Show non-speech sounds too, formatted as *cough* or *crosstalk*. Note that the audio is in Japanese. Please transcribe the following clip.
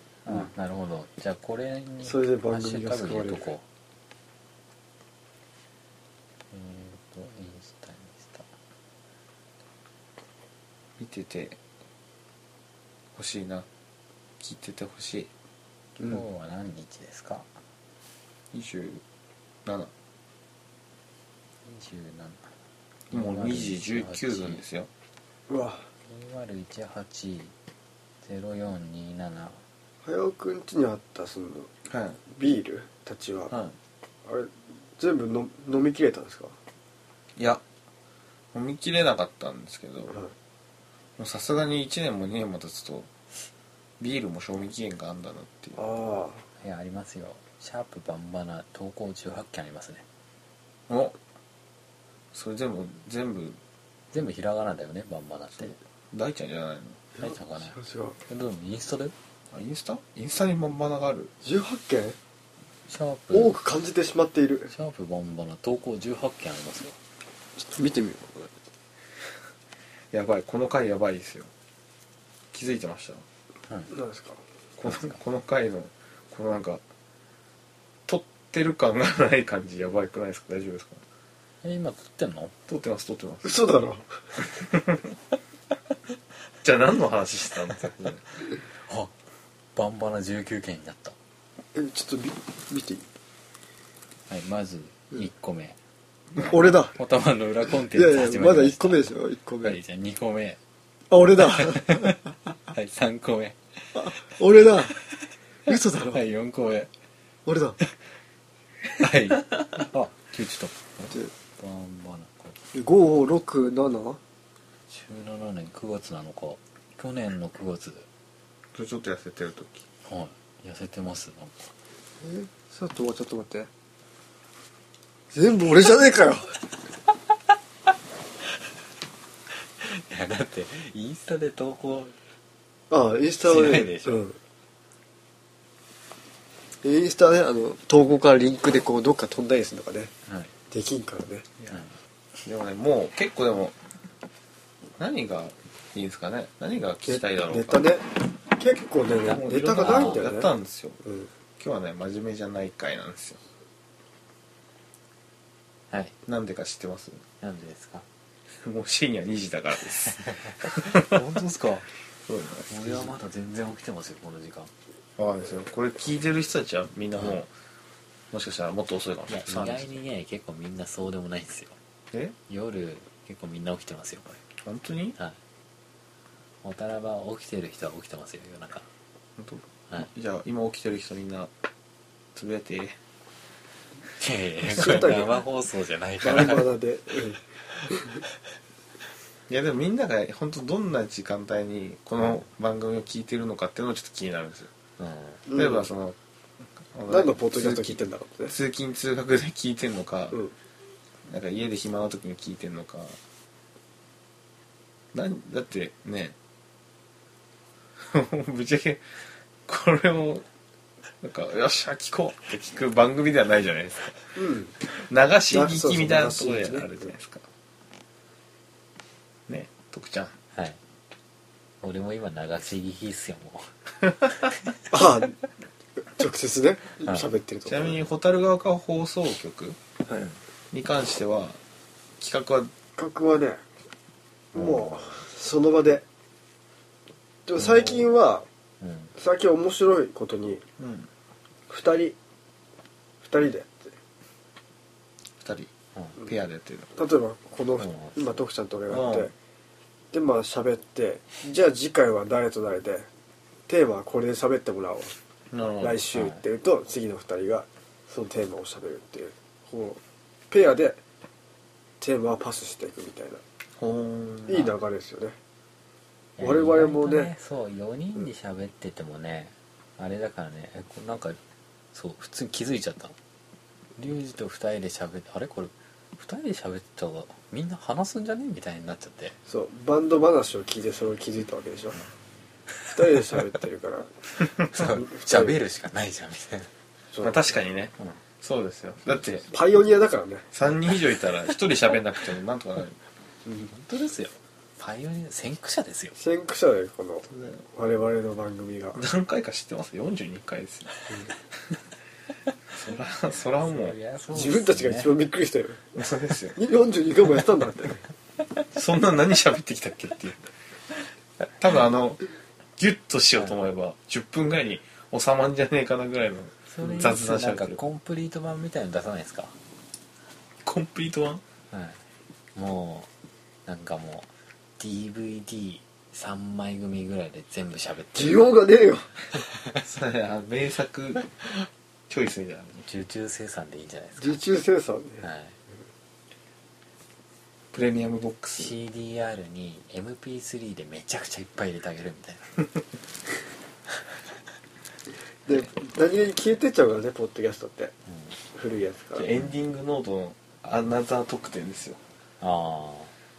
あなるほどじゃあこれにそれで番組がハッシュタグ救われる入とこうえーとインスタインスタ見てて欲しいな聞いてて欲しう今ん日は何日ですか、い27もう27 2時19分ですすようわ20180427早尾くん家にあったそのはビールたちは、い、はあれ全部の飲みきれたんですか、い、いや飲みきれなかったんですけどうんもうさすがに1年も2年も経つとビールも賞味期限があんだなっていうああいやありますよシャープバンバナ投稿18件ありますねおそれ全部全部全部ひらがなだよねバンバナって大ちゃんじゃないの大ちゃんかな違う違うえでもインスタだよあインスタインスタにまんまながある18件シャープ多く感じてしまっているシャープバンバナ投稿18件ありますよちょっと見てみようこやばいこの回やばいですよ気づいてましたはいれ何ですかこのこの回のこのなんか撮ってる感がない感じやばくないですか大丈夫ですかえ今撮ってんの撮ってます撮ってます嘘だろじゃあ何の話してたの *laughs* さっきのあバンバナ19件になったえちょっとみ見ていいはいまず1個目俺だおたまの裏コンテいンやツいや始ままりだまし1た個目ですよ1個目、はいじゃあ2個目あ俺だはい3個目俺だ嘘だろ、はい4個目 *laughs* はい俺だであ九ちょっとバンバナこれ567 17年9月なのか去年の9月それちょっと痩せてる時はい痩せてますなんかえちょっとちょっと待って全部俺じゃねえかよいやだってインスタで投稿ああインスタはしなねいでしょうん、インスタはねあの投稿からリンクでこうどっか飛んだりするのかねはいできんからねはいでもねもう結構でも何がいいんですかね何が聞きたいだろうネかタね結構ねもうネタがないんだやよったねんですようん今日はね真面目じゃない回なんですよはいなんでか知ってますなんでですかもう深夜2時だからです *laughs* *laughs* 本当です *laughs* かそうなんです俺はまだ全然起きてますよこの時間わかんないですよこれ聞いてる人たちはみんなもう、もしかしたらもっと遅いかもしいれやない意外にね結構みんなそうでもないんですよえ夜結構みんな起きてますよこ本当にれはいおたらば起きてる人は起きてますよ夜中本 *laughs* はい当じゃあ今起きてる人みんなつぶやいていやいやいやそうだけどこれ生放送じゃないかバラらバラ *laughs* で、いやでもみんなが本当どんな時間帯にこの番組を聞いてるのかっていうのがちょっと気になるんですようん例えばその、うん何のポッドキャスト聞いてんだろうね通勤通学で聞いてんのか、うんなんか家で暇な時に聞いてんのかなんだってね *laughs* ぶっちゃけこれをなんか「よっしゃ聞こう」って聞く番組ではないじゃないですかうん流し聞きみたいなところであるじゃないですかね徳ちゃんはい俺も今流し聞きっすよもああ直接ねはい喋ってるとちなみに蛍ヶ丘放送局はいに関しては企画は企画はねもうその場ででも最近はう、うん、最近面白いことにうん2人2人でやって2人うんペアでやってるの例えばこのうん今徳ちゃんと俺がやっうんてでまあ喋ってじゃあ次回は誰と誰でテーマはこれで喋ってもらおうなるほど来週っていうと次の2人がそのテーマを喋るっていうこうペアでテーマはパスしていくみたいなほーんいい流れですよね我々もね意外とそう4人で喋っててもね、あれだからねえこなんかそう普通に気づいちゃったのリュウジと2人で喋ってあれこれ2人で喋ってたらみんな話すんじゃねみたいになっちゃってそうバンド話を聞いてそれを気づいたわけでしょ2人で喋ってるから *laughs* そう *laughs* 喋るしかないじゃんみたいなそうまあ、確かにね、うんそうですよだってパイオニアだからね3人以上いたら1人喋んなくてもなんとかなる本当ですよパイオニア先駆者ですよ先駆者だよこの我々の番組が何回か知ってます42回ですよそらそらもう自分たちが一番びっくりしたよそうですよ42回もやったんだってそんな何喋ってきたっけっていう多分あのギュッとしようと思えば10分ぐらいに収まんじゃねえかなぐらいのそれ雑談しなゃんかるコンプリート版みたいの出さないですかコンプリートワンはい、もうなんかもう DVD3 枚組ぐらいで全部喋って需要がねえよそれあ名作チョイスみたいな受注生産でいいんじゃないです受注生産ねか、はい、プレミアムボックス CDR に MP3 でめちゃくちゃいっぱい入れてあげるみたいなで何気に消えてっちゃうからねポッドキャストって古いやつからエンディングノートのアナザー特典ですよあ